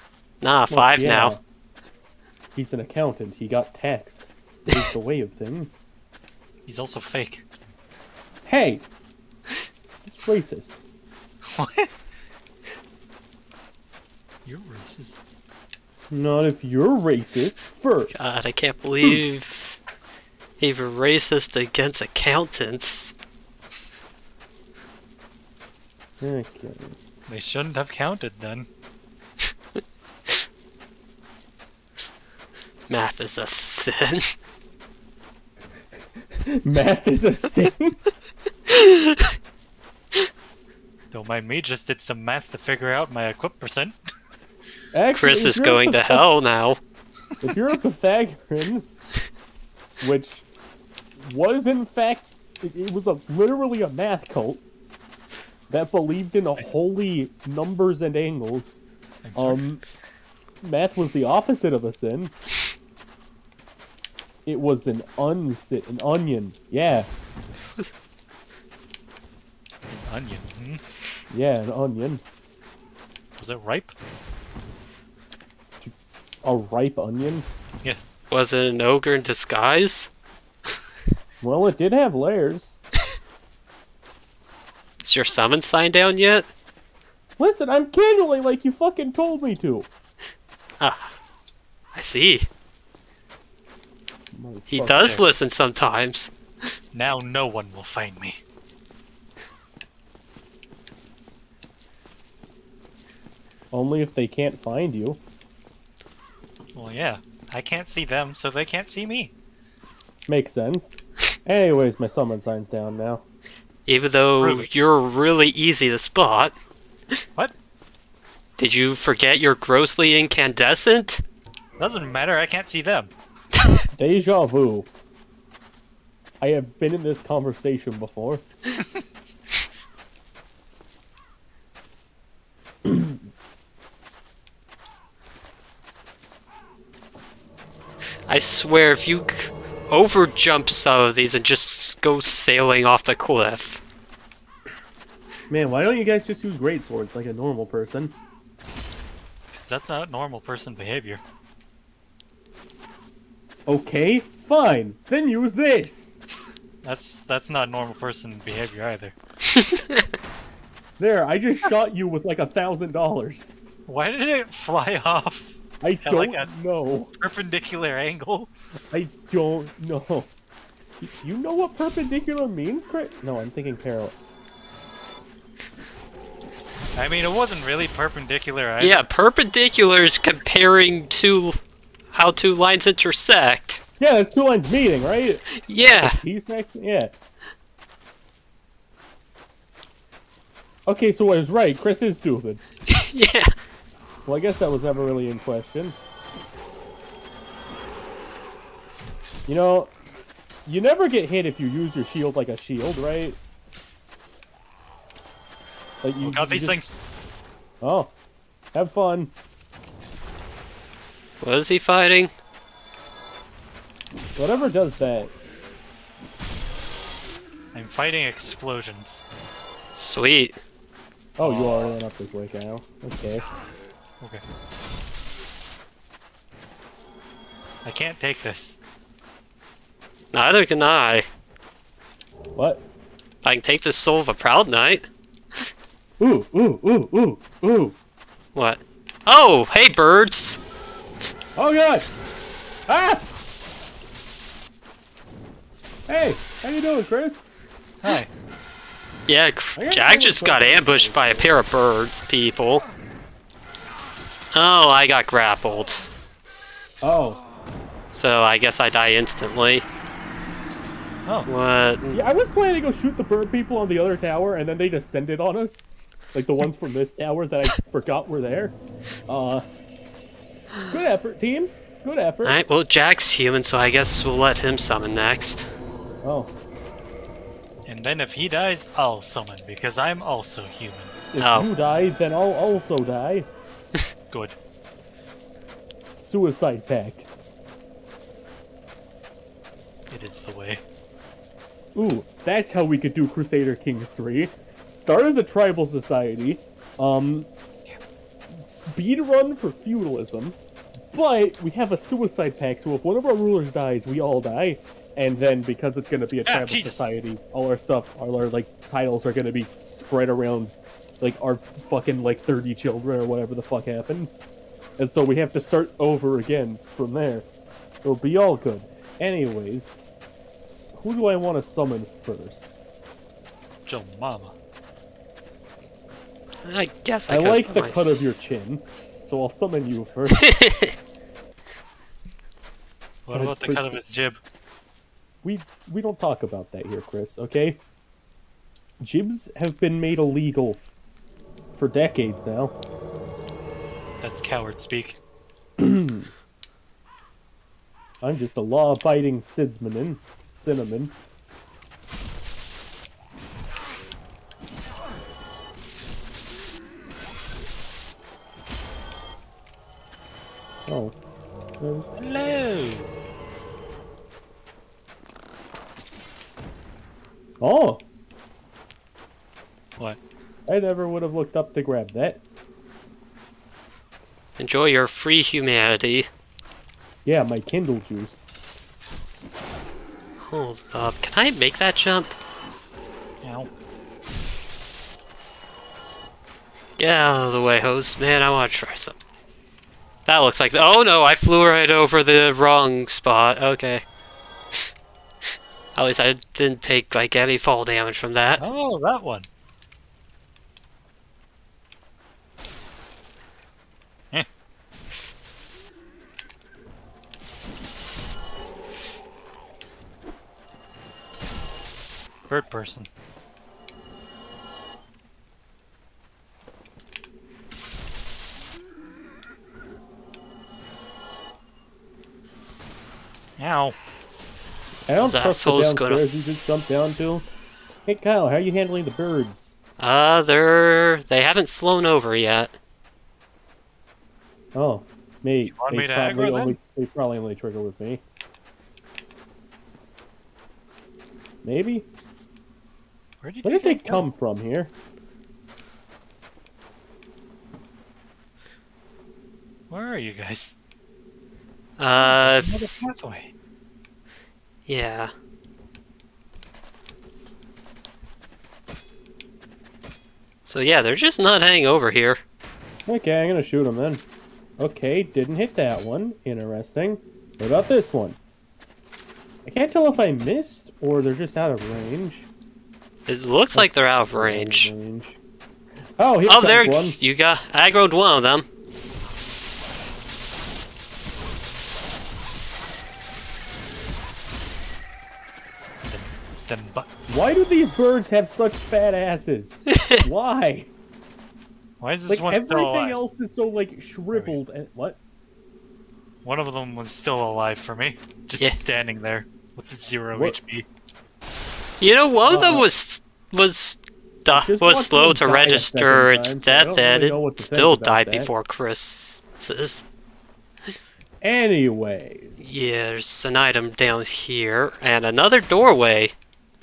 nah, Well, five yeah. now. He's an accountant. He got taxed. It's the way of things. He's also fake. Hey! It's racist. What? You're racist. Not if you're racist first. God, I can't believe he was racist against accountants. Okay. They shouldn't have counted then. Math is a sin. Math is a sin. Don't mind me, just did some math to figure out my equip percent. Actually, Chris is going to hell now. If you're a Pythagorean, which was in fact, it, it was a literally a math cult that believed in a holy numbers and angles. Um, math was the opposite of a sin. It was an unsit, an onion. Yeah, an Onion. Hmm? yeah, an onion. Was it ripe? A ripe onion. Yes. Was it an ogre in disguise? Well, it did have layers. Is your summon sign down yet? Listen, I'm kindling like you fucking told me to. Ah, I see. He does there. listen sometimes. Now no one will find me. Only if they can't find you. Well, yeah. I can't see them, so they can't see me. Makes sense. Anyways, my summon sign's down now. Even though Really? you're really easy to spot. What? Did you forget you're grossly incandescent? Doesn't matter, I can't see them. Deja vu. I have been in this conversation before. I swear, if you c- overjump some of these and just go sailing off the cliff. Man, why don't you guys just use great swords like a normal person? 'Cause that's not normal person behavior. Okay, fine. Then use this. That's that's not normal person behavior either. There, I just shot you with like a thousand dollars. Why did it fly off? I I don't like that. know. Perpendicular angle. I don't know. You know what perpendicular means, Chris? No, I'm thinking parallel. I mean, it wasn't really perpendicular. Either. Yeah, perpendicular is comparing two how two lines intersect. Yeah, it's two lines meeting, right? Yeah. T section? Yeah. Okay, so I was right. Chris is stupid. Yeah. Well, I guess that was never really in question. You know, you never get hit if you use your shield like a shield, right? Like you, Look out you these just- things. Oh, have fun. What is he fighting? Whatever does that. I'm fighting explosions. Sweet. Oh, you already went up this way, Kyle. Okay. Okay. I can't take this. Neither can I. What? I can take the soul of a proud knight. Ooh, ooh, ooh, ooh, ooh. What? Oh, hey birds! Oh god! Ah! Hey, how you doing, Chris? Hi. Yeah, I cr- got Jack just got ambushed by a pair of bird people. Oh, I got grappled. Oh, So I guess I die instantly. Oh. What? yeah. I was planning to go shoot the bird people on the other tower, and then they descended on us, like the ones from this tower that I forgot were there. Uh, good effort, team. Good effort. Alright, well, Jack's human, so I guess we'll let him summon next. Oh, And then if he dies, I'll summon because I'm also human. if Oh. you die, then I'll also die. Good. Suicide pact. It is the way. Ooh, that's how we could do Crusader Kings 3. Start as a tribal society. Um, speed run for feudalism. But we have a suicide pact, so if one of our rulers dies, we all die. And then because it's going to be a Ah, tribal Jesus. society, all our stuff, all our like titles are going to be spread around like our fucking like 30 children or whatever the fuck happens. And so we have to start over again from there. It'll be all good. Anyways, who do I want to summon first? Joe Mama. I guess I, I, could like the my- cut of your chin, so I'll summon you first. What Uh, about the cut of his jib? we we don't talk about that here, Chris. Okay? Jibs have been made illegal for decades now. That's coward speak. I'm just a law-abiding cinnamon. Cinnamon. Oh. There's- Hello. Oh! What? I never would have looked up to grab that. Enjoy your free humanity. Yeah, my Kindle juice. Hold up. Can I make that jump? Ow. Get out of the way, host. Man, I want to try some. That looks like... Oh no, I flew right over the wrong spot. Okay. At least I didn't take, like, any fall damage from that. Oh, that one. Eh. Bird person. Ow. I don't Those trust the assholes gonna downstairs you just jumped down to. Hey Kyle, how are you handling the birds? Uh, they're... They haven't flown over yet. Oh, me. want they me to probably aggro them? only they probably only trigger with me. Maybe? Where did Where did they guys go? come from here? Where are you guys? Uh, Another pathway. Yeah. So yeah, they're just not hanging over here. Okay, I'm gonna shoot them then. Okay, didn't hit that one. Interesting. What about this one? I can't tell if I missed or they're just out of range. It looks like they're out of range. range. Oh, Oh, there one. you got aggroed one of them. Why do these birds have such fat asses? Why? why is this Like one still everything alive? else is so like shriveled and what? One of them was still alive for me, just Yeah. standing there with zero What? HP. You know, one of them was was was slow to register its time, so death, don't and really it still died that. before Chris's. Anyways. Yeah, there's an item down here, and another doorway